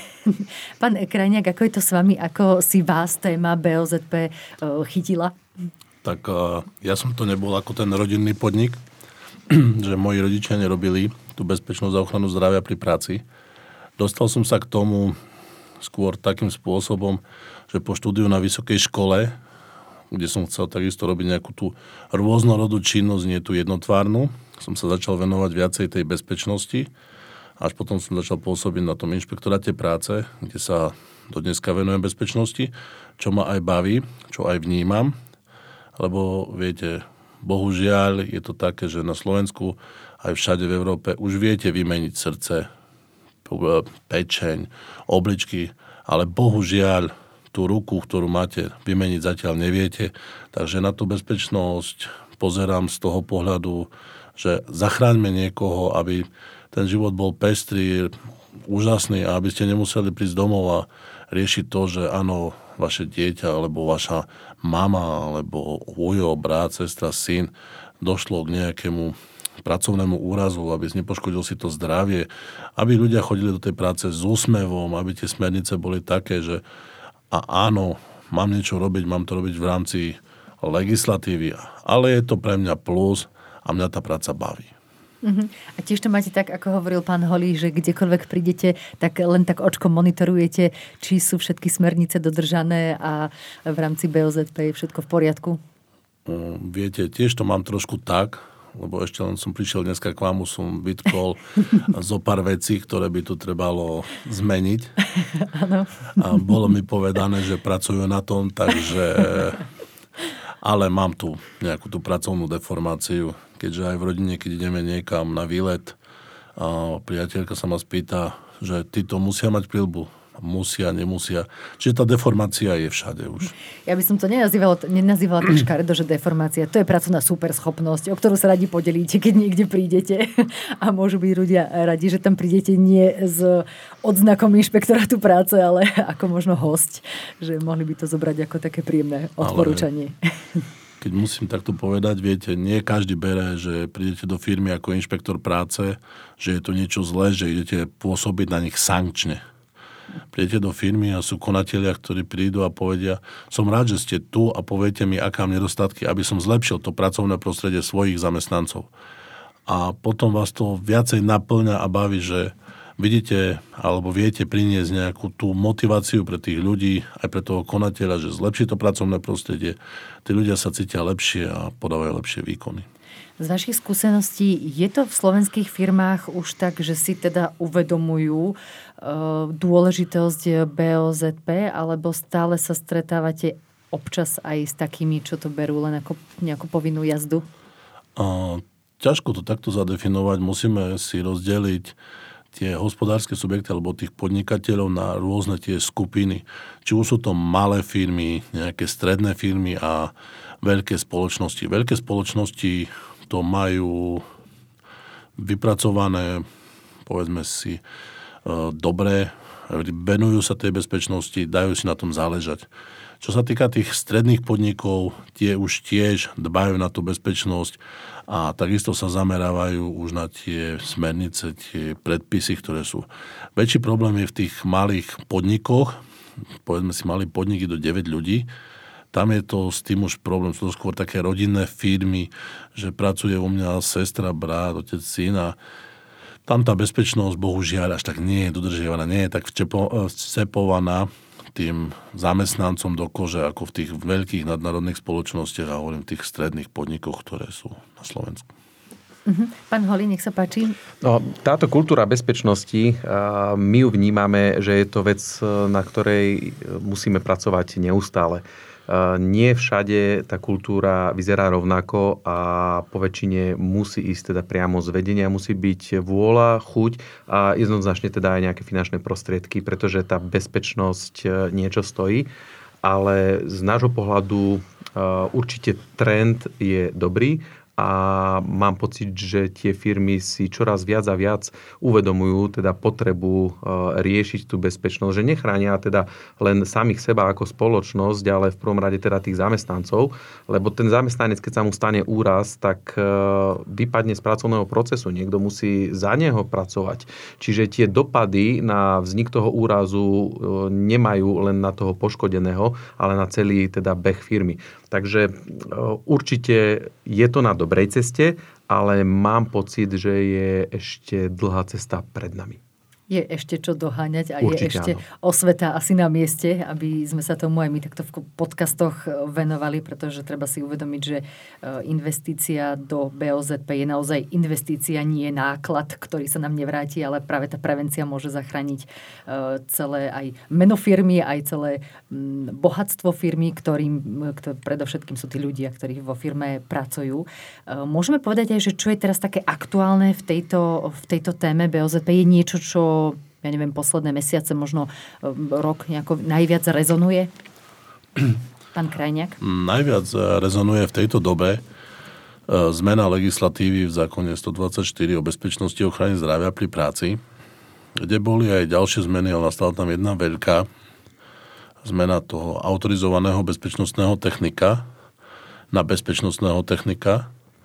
Pán Krajniak, ako je to s vami? Ako si vás téma BOZP e, chytila? Tak e, ja som to nebol ako ten rodinný podnik, že moji rodičia nerobili tú bezpečnosť a ochranu zdravia pri práci. Dostal som sa k tomu skôr takým spôsobom, že po štúdiu na vysokej škole, kde som chcel takisto robiť nejakú tú rôznorodú činnosť, nie tú jednotvárnu, som sa začal venovať viacej tej bezpečnosti. Až potom som začal pôsobiť na tom inšpektoráte práce, kde sa do dneska venujem bezpečnosti, čo ma aj baví, čo aj vnímam. Lebo viete, bohužiaľ je to také, že na Slovensku aj všade v Európe už viete vymeniť srdce, pečeň, obličky, ale bohužiaľ tú ruku, ktorú máte vymeniť zatiaľ neviete. Takže na tú bezpečnosť pozerám z toho pohľadu, že zachráňme niekoho, aby ten život bol pestrý, úžasný a aby ste nemuseli prísť domov a riešiť to, že áno, vaše dieťa alebo vaša mama alebo ujo, brat, sestra, syn došlo k nejakému pracovnému úrazu, aby nepoškodil si to zdravie, aby ľudia chodili do tej práce s úsmevom, aby tie smernice boli také, že a áno, mám niečo robiť, mám to robiť v rámci legislatívy, ale je to pre mňa plus a mňa tá práca baví. Uh-huh. A tiež to máte tak, ako hovoril pán Holý, že kdekoľvek prídete, tak len tak očkom monitorujete, či sú všetky smernice dodržané a v rámci BOZP je všetko v poriadku? Uh, viete, tiež to mám trošku tak, lebo ešte len som prišiel dneska k vám, som vytkol zo pár vecí, ktoré by tu trebalo zmeniť. Ano. A bolo mi povedané, že pracujú na tom, takže... Ale mám tu nejakú tú pracovnú deformáciu, keďže aj v rodine, keď ideme niekam na výlet, a priateľka sa ma spýta, že títo musia mať prilbu musia, nemusia. Čiže tá deformácia je všade už. Ja by som to nenazývala, nenazývala tak škaredo, že deformácia. To je pracovná superschopnosť, o ktorú sa radi podelíte, keď niekde prídete. A môžu byť ľudia radi, že tam prídete nie s odznakom inšpektorátu práce, ale ako možno host. Že mohli by to zobrať ako také príjemné odporúčanie. Ale keď musím takto povedať, viete, nie každý bere, že prídete do firmy ako inšpektor práce, že je to niečo zlé, že idete pôsobiť na nich sankčne prídete do firmy a sú konatelia, ktorí prídu a povedia, som rád, že ste tu a poviete mi, aká mám nedostatky, aby som zlepšil to pracovné prostredie svojich zamestnancov. A potom vás to viacej naplňa a baví, že vidíte alebo viete priniesť nejakú tú motiváciu pre tých ľudí, aj pre toho konateľa, že zlepší to pracovné prostredie, tí ľudia sa cítia lepšie a podávajú lepšie výkony. Z vašich skúseností je to v slovenských firmách už tak, že si teda uvedomujú e, dôležitosť BOZP, alebo stále sa stretávate občas aj s takými, čo to berú len ako nejakú povinnú jazdu? A, ťažko to takto zadefinovať. Musíme si rozdeliť tie hospodárske subjekty alebo tých podnikateľov na rôzne tie skupiny. Či už sú to malé firmy, nejaké stredné firmy a veľké spoločnosti. Veľké spoločnosti to majú vypracované, povedzme si, e, dobre, venujú sa tej bezpečnosti, dajú si na tom záležať. Čo sa týka tých stredných podnikov, tie už tiež dbajú na tú bezpečnosť a takisto sa zamerávajú už na tie smernice, tie predpisy, ktoré sú. Väčší problém je v tých malých podnikoch, povedzme si malý podniky do 9 ľudí, tam je to s tým už problém. Sú to skôr také rodinné firmy, že pracuje u mňa sestra, brat, otec, syn a tam tá bezpečnosť bohužiaľ až tak nie je dodržiavaná, nie je tak vcepovaná tým zamestnancom do kože ako v tých veľkých nadnárodných spoločnostiach a hovorím v tých stredných podnikoch, ktoré sú na Slovensku. Uh-huh. Pán Holý, nech sa páči. No, táto kultúra bezpečnosti, my ju vnímame, že je to vec, na ktorej musíme pracovať neustále. Nie všade tá kultúra vyzerá rovnako a po väčšine musí ísť teda priamo z vedenia, musí byť vôľa, chuť a jednoznačne teda aj nejaké finančné prostriedky, pretože tá bezpečnosť e, niečo stojí. Ale z nášho pohľadu e, určite trend je dobrý a mám pocit, že tie firmy si čoraz viac a viac uvedomujú teda potrebu e, riešiť tú bezpečnosť, že nechránia teda len samých seba ako spoločnosť, ale v prvom rade teda tých zamestnancov, lebo ten zamestnanec, keď sa mu stane úraz, tak e, vypadne z pracovného procesu, niekto musí za neho pracovať. Čiže tie dopady na vznik toho úrazu e, nemajú len na toho poškodeného, ale na celý teda beh firmy. Takže určite je to na dobrej ceste, ale mám pocit, že je ešte dlhá cesta pred nami je ešte čo doháňať a Určite, je ešte áno. osveta asi na mieste, aby sme sa tomu aj my takto v podcastoch e, venovali, pretože treba si uvedomiť, že e, investícia do BOZP je naozaj investícia, nie náklad, ktorý sa nám nevráti, ale práve tá prevencia môže zachrániť e, celé aj meno firmy, aj celé bohatstvo firmy, ktorým ktorý, predovšetkým sú tí ľudia, ktorí vo firme pracujú. Môžeme povedať aj, že čo je teraz také aktuálne v tejto, v tejto téme BOZP? Je niečo, čo ja neviem, posledné mesiace, možno um, rok nejako najviac rezonuje? Pán Krajňák? Najviac eh, rezonuje v tejto dobe eh, zmena legislatívy v zákone 124 o bezpečnosti a ochrane zdravia pri práci, kde boli aj ďalšie zmeny, ale nastala tam jedna veľká zmena toho autorizovaného bezpečnostného technika na bezpečnostného technika,